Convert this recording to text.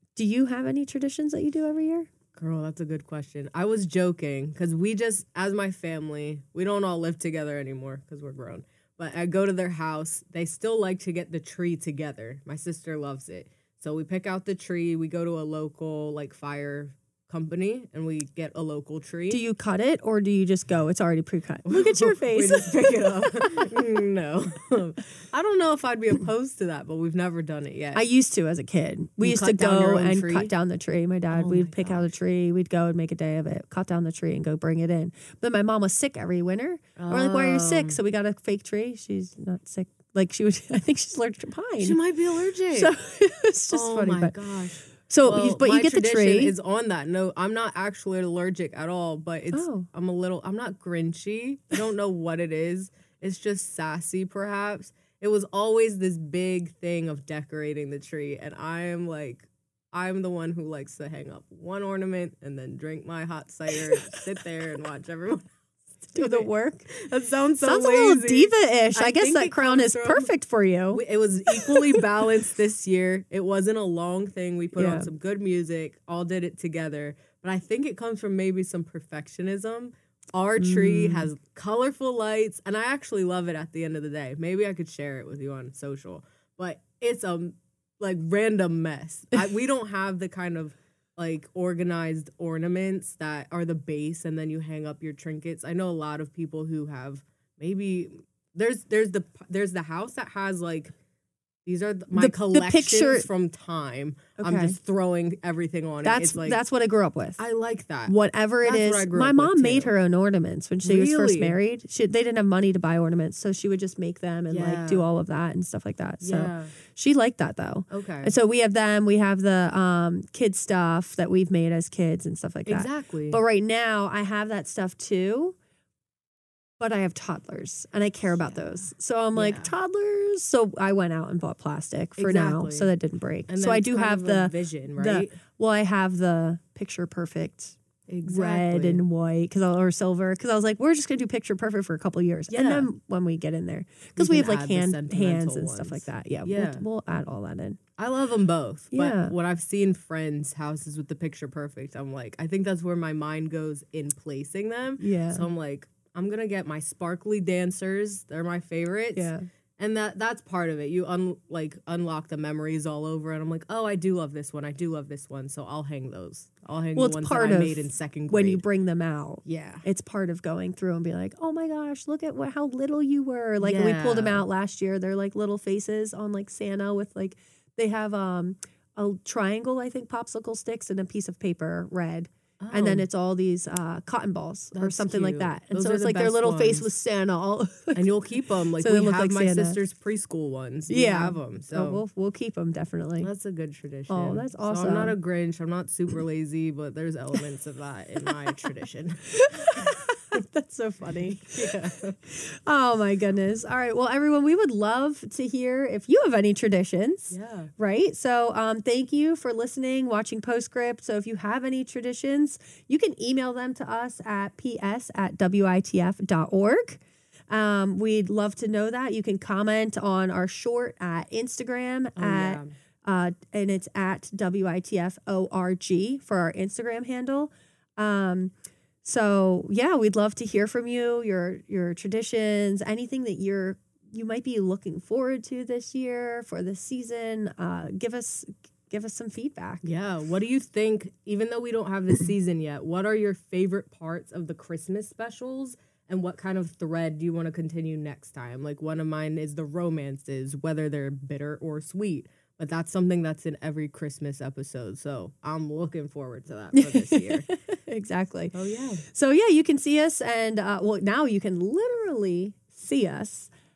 Do you have any traditions that you do every year? Girl, that's a good question. I was joking because we just, as my family, we don't all live together anymore because we're grown. But I go to their house. They still like to get the tree together. My sister loves it. So we pick out the tree. We go to a local, like, fire company and we get a local tree. Do you cut it or do you just go? It's already pre cut. Look at your We face. just pick it up. no. I don't know if I'd be opposed to that, but we've never done it yet. I used to as a kid. We You used to cut down your go own and tree? cut down the tree. My dad, Oh we'd my pick out a tree, we'd go and make a day of it, cut down the tree and go bring it in. But my mom was sick every winter. And We're like, why are you Oh. sick? So we got a fake tree. She's not sick. Like she was, I think she's allergic to pine. she might be allergic. so it's just Um, oh funny. my But gosh. so, Well, you, but my you get the tradition tree. Is on that note, I'm not actually allergic at all, but it's Oh. I'm a little I'm not grinchy. I don't know what it is. It's just sassy, perhaps. It was always this big thing of decorating the tree, and I am like, I'm the one who likes to hang up one ornament and then drink my hot cider, and sit there and watch everyone else do the it. work. That sounds so Sounds a lazy. little diva-ish. I, I guess think that it crown is comes from- perfect for you. We- It was equally balanced this year. It wasn't a long thing. We put Yeah. on some good music, all did it together. But I think it comes from maybe some perfectionism. Our tree has colorful lights, and I actually love it at the end of the day. Maybe I could share it with you on social, but it's a like random mess. I, we don't have the kind of like organized ornaments that are the base and then you hang up your trinkets. I know a lot of people who have maybe There's there's the there's the house that has like these are th- The- the my collections picture- from time. I'm Okay. just throwing everything on it. That's It's like that's what I grew up with. I like that. Whatever it That's is, what I grew my up with, mom made too. her own ornaments when she was first Really? married. She, they didn't have money to buy ornaments, so she would just make them and like Yeah. do all of that and stuff like that. So yeah. she liked that though. Okay. And so we have them. We have the um, kid stuff that we've made as kids and stuff like that. Exactly. But right now, I have that stuff too. But I have toddlers and I care about Yeah. those. So I'm like, Yeah. toddlers. So I went out and bought plastic for now Exactly. so that didn't break. And so then I it's do kind have of a the, vision, right? well, I have the picture perfect red exactly. and white cause I'll, or silver because I was like, we're just going to do picture perfect for a couple years. And Yeah. then when we get in there, because You we can have like add the hand, hands sentimental and stuff like ones. that. Yeah. Yeah. We'll, we'll add all that in. I love them both. Yeah. But when I've seen friends' houses with the picture perfect, I'm like, I think that's where my mind goes in placing them. Yeah. So I'm like, I'm gonna get my sparkly dancers. They're my favorites. yeah. And that that's part of it. You un like unlock the memories all over, and I'm like, oh, I do love this one. I do love this one. So I'll hang those. I'll hang Well, the it's ones part that I of made in second grade. When you bring them out. yeah. it's part of going through and being like, oh my gosh, look at what how little you were. Like we pulled them Yeah. out last year. They're like little faces on like Santa with like they have um a triangle, I think, popsicle sticks and a piece of paper red. And then Oh. it's all these uh, cotton balls or That's something like cute. that. And Those so are it's the like their best little face ones. with Santa all and you'll keep them. Like So they we look have like my Santa. sister's preschool ones. Yeah. Yeah, have them. So so we'll we'll keep them definitely. That's a good tradition. Oh, that's So I'm not a awesome. Grinch. I'm not super lazy, but there's elements of that in my tradition. That's so funny. Yeah. Oh my goodness. All right. Well, everyone, we would love to hear if you have any traditions. Yeah. right? So, um, thank you for listening, watching Postscript. So, if you have any traditions, you can email them to us at ps at witf.org. Um, we'd love to know that. You can comment on our short at Instagram Oh, at yeah. uh, and it's at WITFORG for our Instagram handle. Um, so yeah, we'd love to hear from you, your your traditions, anything that you're you might be looking forward to this year for this season. Uh, give us give us some feedback. Yeah. What do you think, even though we don't have the season yet, what are your favorite parts of the Christmas specials? And what kind of thread do you want to continue next time? Like one of mine is the romances, whether they're bitter or sweet. But that's something that's in every Christmas episode. So I'm looking forward to that for this year. exactly. oh yeah. So yeah, you can see us, and uh, well, now you can literally see us.